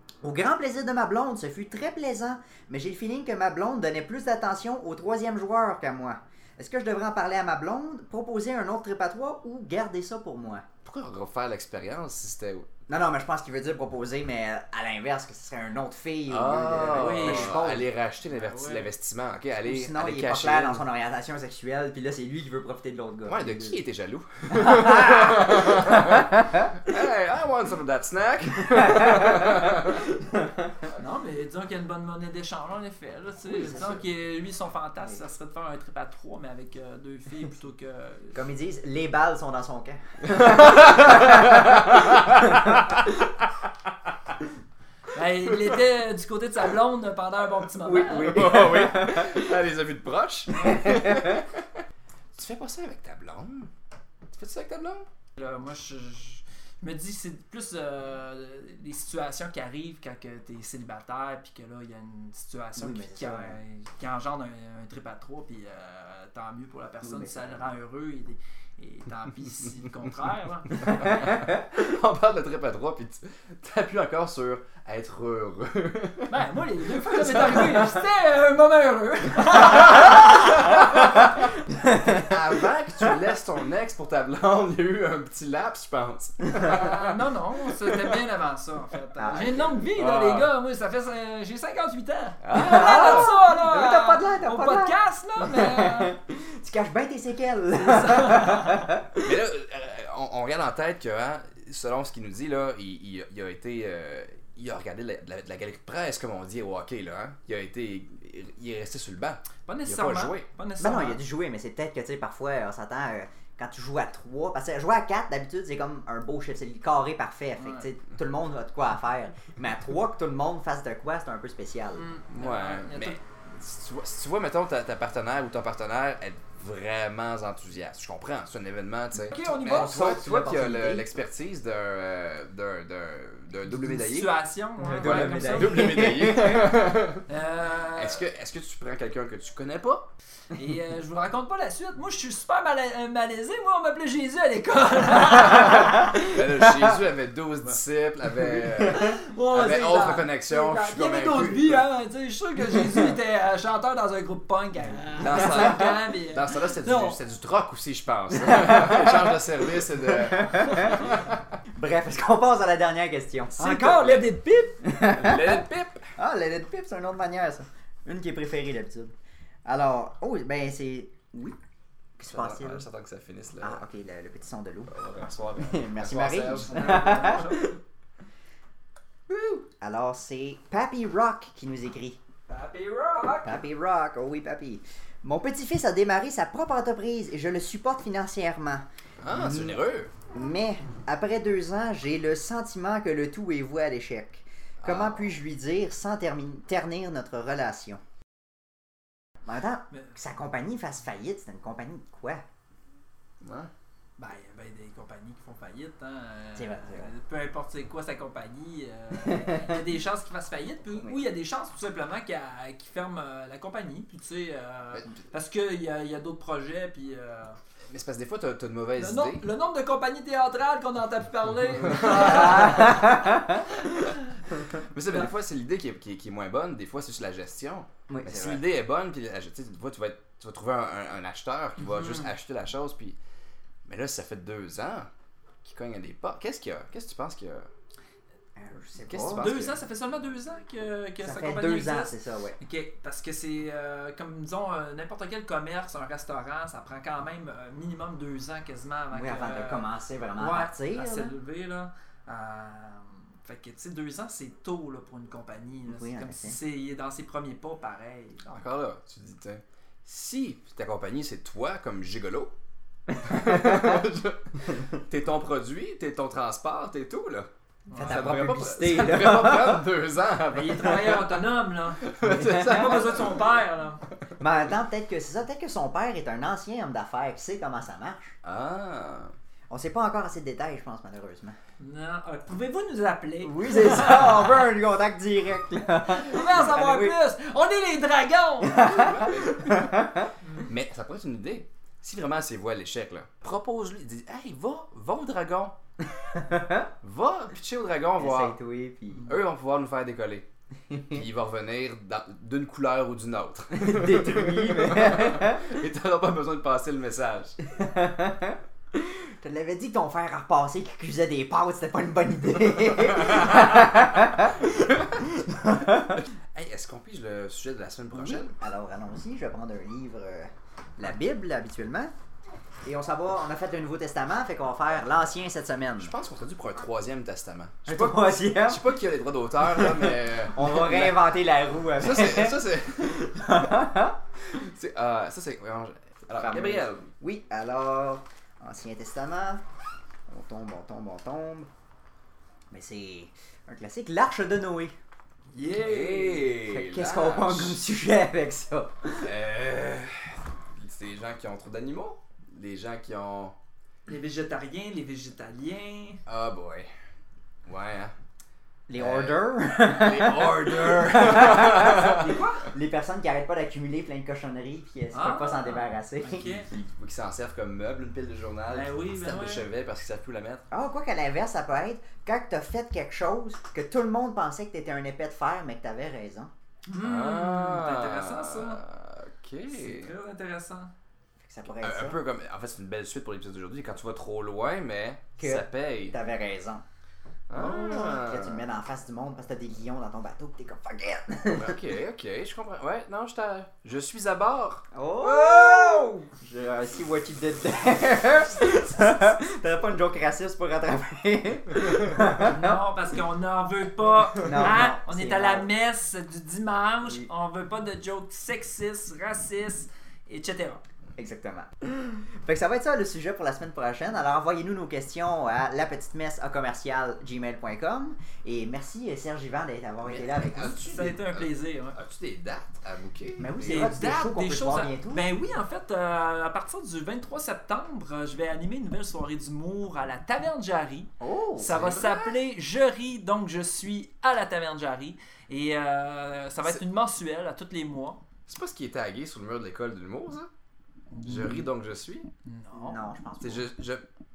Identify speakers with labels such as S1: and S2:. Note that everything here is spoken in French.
S1: Au grand plaisir de ma blonde, ce fut très plaisant, mais j'ai le feeling que ma blonde donnait plus d'attention au troisième joueur qu'à moi. Est-ce que je devrais en parler à ma blonde, proposer un autre trip à trois ou garder ça pour moi?
S2: Pourquoi refaire l'expérience si c'était
S1: Non, non, mais je pense qu'il veut dire proposer, mais euh, à l'inverse, que ce serait une autre fille. au
S2: Ah,
S1: lieu de-
S2: oui,
S1: Mais je suppose.
S2: aller racheter l'inverti-
S3: Ah ouais.
S2: l'investissement, ok,
S1: Ou
S2: aller,
S1: sinon,
S2: aller
S1: il est pas
S2: cacher.
S1: clair dans son orientation sexuelle, puis là, c'est lui qui veut profiter de l'autre gars.
S2: Ouais, de qui était jaloux? hey, I want some of that snack!
S3: Non, mais disons qu'il y a une bonne monnaie d'échange, en effet. Là, tu sais.
S1: c'est
S3: disons
S1: sûr.
S3: que lui, son fantasme, ça serait de faire un trip à trois, mais avec euh, deux filles plutôt que.
S1: Comme ils disent, les balles sont dans son camp.
S3: Ben, il était du côté de sa blonde pendant un bon petit moment.
S1: Oui, oui.
S2: oh oui! Ah, les amis de proche! tu fais pas ça avec ta blonde? Tu fais ça avec ta blonde?
S3: Là, moi, je, je- je me dis, c'est plus euh, les situations qui arrivent quand tu es célibataire, puis que là, il y a une situation
S1: Oui,
S3: qui,
S1: mais c'est
S3: qui en-
S1: vrai.
S3: qui engendre un, un trip à trois, puis euh, tant mieux pour la personne
S1: mais
S3: si ça
S1: c'est
S3: le rend heureux, et, et tant pis si le contraire. là.
S2: On parle de trip à trois, pis tu t'appuies encore sur être heureux.
S3: Ben, moi, les deux fois que ça m'est arrivé, c'était un moment heureux.
S2: Avant que tu laisses ton ex pour ta blonde, il y a eu un petit laps, je pense.
S3: Euh, non, non, c'était bien avant ça, en fait.
S1: Ah,
S3: j'ai une longue vie,
S2: Ah.
S3: là, les gars. Moi, ça fait. euh, J'ai 58 ans. On
S2: Ah!
S3: parle de ça, là.
S1: Mais t'as pas de l'air, t'as
S3: Au
S1: pas de l'air.
S3: podcast, là, mais. euh,
S1: Tu caches bien tes séquelles.
S2: Mais là, euh, on, on regarde en tête que, hein, selon ce qu'il nous dit, là, il, il- il a été. euh, il a regardé la, de la, de la galerie de presse, comme on dit au hockey, là. hein. Il a été. Il est resté sur le banc.
S3: Pas nécessairement.
S2: joué.
S3: Pas
S1: Ben
S3: nécessairement.
S1: non, il y a dû jouer, mais c'est peut-être que, tu sais, parfois, on s'entend, euh, quand tu joues à 3, parce que jouer à 4, d'habitude, c'est comme un beau chiffre, c'est le carré parfait, fait que, tu sais, tout le monde a de quoi à faire. Mais à 3, que tout le monde fasse de quoi, c'est un peu spécial.
S3: Mm.
S2: Ouais,
S3: Il y a
S2: mais-
S3: tout-
S2: si tu vois, si tu vois, mettons, ta, ta partenaire ou ton partenaire être vraiment enthousiaste. Je comprends, c'est un événement, tu sais.
S3: Ok, on y
S2: Mais
S3: va.
S2: tu vois, tu vois qu'il y a le-
S1: L'opportunité.
S2: l'expertise d'un euh, d'un- d'un- d'un double
S3: Une
S2: médaillé.
S3: Situation, ouais,
S4: Un
S3: voilà,
S4: double
S3: comme ça.
S4: médaillé.
S2: Double médaillé.
S3: Euh,
S2: Est-ce que, est que tu prends quelqu'un que tu connais pas?
S3: Et euh, je vous raconte pas la suite. Moi, je suis super mala- euh, malaisé. Moi, on m'appelait Jésus à l'école.
S2: Ben là, Jésus avait 12 disciples, avait, euh,
S3: Bon,
S2: avait
S3: c'est
S2: 11
S3: dans-
S2: connexions, puis je suis
S3: Il y avait d'autres
S2: convaincu.
S3: vies, hein. Tu sais, je suis sûr que Jésus était euh, chanteur dans un groupe punk à
S2: Dans ce
S3: 5
S2: temps-
S3: ans. mais, euh,
S2: Dans ce temps-là, c'était
S3: Non.
S2: du, c'était du troc aussi, je pense. Échange de service et de.
S1: Bref, est-ce qu'on passe à la dernière question?
S3: Encore l'aide de pipe.
S2: Led Pip!
S1: Ah, la Led Pip, c'est une autre manière, ça. Une qui est préférée d'habitude. Alors, oh, ben c'est. Oui. Qu'est-ce
S2: Ah,
S1: qui se passe là?
S2: J'attends que ça finisse là.
S1: Ah, ok, le, le petit son de l'eau.
S2: Bonsoir.
S1: Merci
S2: Bonsoir,
S1: Marie.
S2: Serge.
S1: Alors, c'est Pappy Rock qui nous écrit.
S3: Happy Rock.
S1: Pappy Rock, oh oui, Pappy. Mon petit-fils a démarré sa propre entreprise et je le supporte financièrement.
S2: Ah, c'est généreux!
S1: Mais, après deux ans, j'ai le sentiment que le tout est voué à l'échec. Comment
S2: Ah.
S1: puis-je lui dire sans termi- ternir notre relation? Maintenant,
S3: Mais-
S1: que sa compagnie fasse faillite, c'est une compagnie de quoi?
S2: Hein?
S3: Ben, il y a ben des compagnies qui font faillite. Hein. euh,
S1: C'est vrai, c'est vrai.
S3: euh, Peu importe c'est quoi sa compagnie, euh, il y a des chances qu'il fasse faillite. Puis,
S1: Oui.
S3: Ou il y a des chances tout simplement qu'il qu'il ferme euh, la compagnie. Puis, tu sais, euh,
S2: Mais-
S3: parce qu'il y a, il y a d'autres projets. Puis, euh,
S2: Mais c'est parce que des fois, t'as t'as une
S3: le,
S2: mauvaise
S3: nom-
S2: idée.
S3: le nombre de compagnies théâtrales qu'on entend plus parler.
S2: Mais ça, mais des fois, c'est l'idée qui, est- qui est- qui est moins bonne, des fois, c'est sur la gestion.
S1: Oui,
S2: Mais
S1: c'est
S2: si
S1: vrai.
S2: l'idée est bonne, puis la- tu sais, des fois, tu vas, être- tu vas trouver un, un- un acheteur qui va juste acheter la chose, puis. Mais là, ça fait deux ans qu'il cogne à des portes. Qu'est-ce qu'il y a Qu'est-ce que tu penses qu'il y a
S1: Euh, Je sais
S2: Qu'est-ce que tu
S1: pas.
S2: penses?
S3: deux ans, ça fait seulement deux ans que, que
S1: Ça
S3: sa
S1: fait
S3: compagnie
S1: deux
S3: existe.
S1: ans, c'est ça, ouais.
S3: Ok, parce que c'est euh, comme disons euh, n'importe quel commerce, un restaurant, ça prend quand même euh, minimum deux ans quasiment avant,
S1: Oui,
S3: que,
S1: avant
S3: euh,
S1: de commencer vraiment
S3: ouais,
S1: à partir.
S3: à
S1: là.
S3: s'élever là. Euh, fait que tu sais deux ans c'est tôt là, pour une compagnie. là.
S1: Oui,
S3: c'est
S1: en
S3: comme
S1: effet.
S3: si c'est il est dans ses premiers pas pareil. Donc,
S2: Encore là, tu te dis, tiens, si ta compagnie c'est toi comme gigolo, t'es ton produit, t'es ton transport, t'es tout là.
S1: Fais
S3: ouais.
S1: ta
S2: devrait
S1: propre
S2: pas-
S1: publicité,
S2: ça
S1: là.
S2: devrait pas prendre deux ans.
S3: Ben,
S2: avant.
S3: il est travailleur autonome là.
S2: C'est
S3: Il n'a
S2: ça.
S3: pas besoin de son père là.
S1: Mais en même temps, peut-être que c'est ça. Peut-être que son père est un ancien homme d'affaires qui sait comment ça marche.
S2: Ah.
S1: On sait pas encore assez de détails, je pense, malheureusement.
S3: Non. euh, Pouvez-vous nous appeler?
S1: Oui, c'est ça. On veut un contact direct, là.
S3: Vous pouvez en savoir
S1: Allez, oui.
S3: plus! On est les dragons!
S2: Mais ça pourrait être une idée. Si vraiment c'est voie à l'échec, là, propose-lui, dis, hey, va, va au dragon. va pitcher au dragon, voir.
S1: Essaye-toi, puis
S2: Eux vont pouvoir nous faire décoller. Puis il va revenir dans- d'une couleur ou d'une autre.
S1: détruis, mais...
S2: Et t'auras pas besoin de passer le message.
S1: Je te l'avais dit que ton frère a repassé qui cuisait des pâtes, c'était pas une bonne idée.
S2: Hey, est-ce qu'on pige le sujet de la semaine prochaine?
S1: Alors, allons-y. Je vais prendre un livre, euh, la Bible, habituellement. Et on s'en va, on a fait le Nouveau Testament, fait qu'on va faire l'Ancien cette semaine.
S2: Je pense qu'on serait dû pour un troisième testament. Je
S1: Un
S2: sais pas,
S1: troisième.
S2: je sais pas qui a les droits d'auteur, là, mais.
S1: On va réinventer la roue avec.
S2: Ça, c'est. Ça, c'est. C'est, euh, ça, c'est. voyons, je- Alors,
S1: Fameuse.
S2: Ah, Gabriel.
S1: Oui, alors, Ancien Testament. On tombe, on tombe, on tombe. Mais c'est un classique, l'Arche de Noé. Fait
S2: Yeah!
S1: que Qu'est-ce qu'on prend comme sujet avec ça?
S2: Euh, c'est les gens qui ont trop d'animaux. Les gens qui ont.
S3: les végétariens, les végétaliens.
S2: Ah boy. Ouais, hein.
S1: Les
S2: Euh,
S1: orders.
S2: Les orders!
S1: les personnes qui arrêtent pas d'accumuler plein de cochonneries puis elles
S3: Ah,
S1: peuvent pas s'en débarrasser.
S3: Ok.
S2: qui, qui s'en servent comme meuble, une pile de journal,
S3: Ben oui,
S2: une
S3: ben
S2: table de
S3: ouais.
S2: chevet parce qu'ils savent plus où la mettre.
S1: Ah, quoi qu'à l'inverse, ça peut être quand que t'as fait quelque chose que tout le monde pensait que t'étais un épais de fer, mais que t'avais raison.
S3: Hmm,
S2: Ah,
S3: C'est intéressant ça.
S2: Ok.
S3: C'est très intéressant.
S1: Fait que ça pourrait
S2: Un,
S1: être
S2: un
S1: ça.
S2: peu comme. En fait, c'est une belle suite pour l'épisode d'aujourd'hui. Quand tu vas trop loin, mais
S1: Que
S2: ça paye.
S1: T'avais raison.
S2: Ah.
S1: Puis là, tu le mets dans la face du monde parce que t'as des guillons dans ton bateau pis t'es comme fuck it!
S2: Ok, ok, je comprends. Ouais, non, je t'a- Je suis à bord.
S1: Oh! J'ai un see what you did there. T'avais pas une joke raciste pour rattraper.
S3: Non, parce qu'on n'en veut pas.
S1: Non,
S3: Hein?
S1: non,
S3: on est,
S1: c'est
S3: à la
S1: grave.
S3: messe du dimanche.
S1: Oui.
S3: On veut pas de jokes sexistes, racistes, etc.
S1: Exactement. Fait que ça va être ça le sujet pour la semaine prochaine. Alors envoyez-nous nos questions à lapetitemesse@commercialgmail.com et merci euh, Serge Yvan d'avoir été là avec nous.
S2: As-tu
S3: Ça a
S2: des-
S3: été un plaisir. hein.
S2: As-tu des dates à bouquer
S1: Mais oui,
S2: Des-
S1: Euh, c'est vrai, c'est des
S3: dates,
S1: shows qu'on peut
S3: choses
S1: voir
S3: à-
S1: bientôt.
S3: Ben oui, en fait, euh, à partir du 23 septembre, euh, je vais animer une nouvelle soirée d'humour à la Taverne Jarry.
S1: Oh!
S3: Ça va
S2: c'est
S3: s'appeler Je ris, donc je suis à la Taverne Jarry. Et euh, ça va être
S2: C'est-
S3: une mensuelle à tous les mois.
S2: C'est pas ce qui est tagué sur le mur de l'école de l'humour, ça
S1: Mm-hmm.
S2: Je ris donc je suis.
S3: Non.
S1: Non, je pense pas.
S2: C'est je, je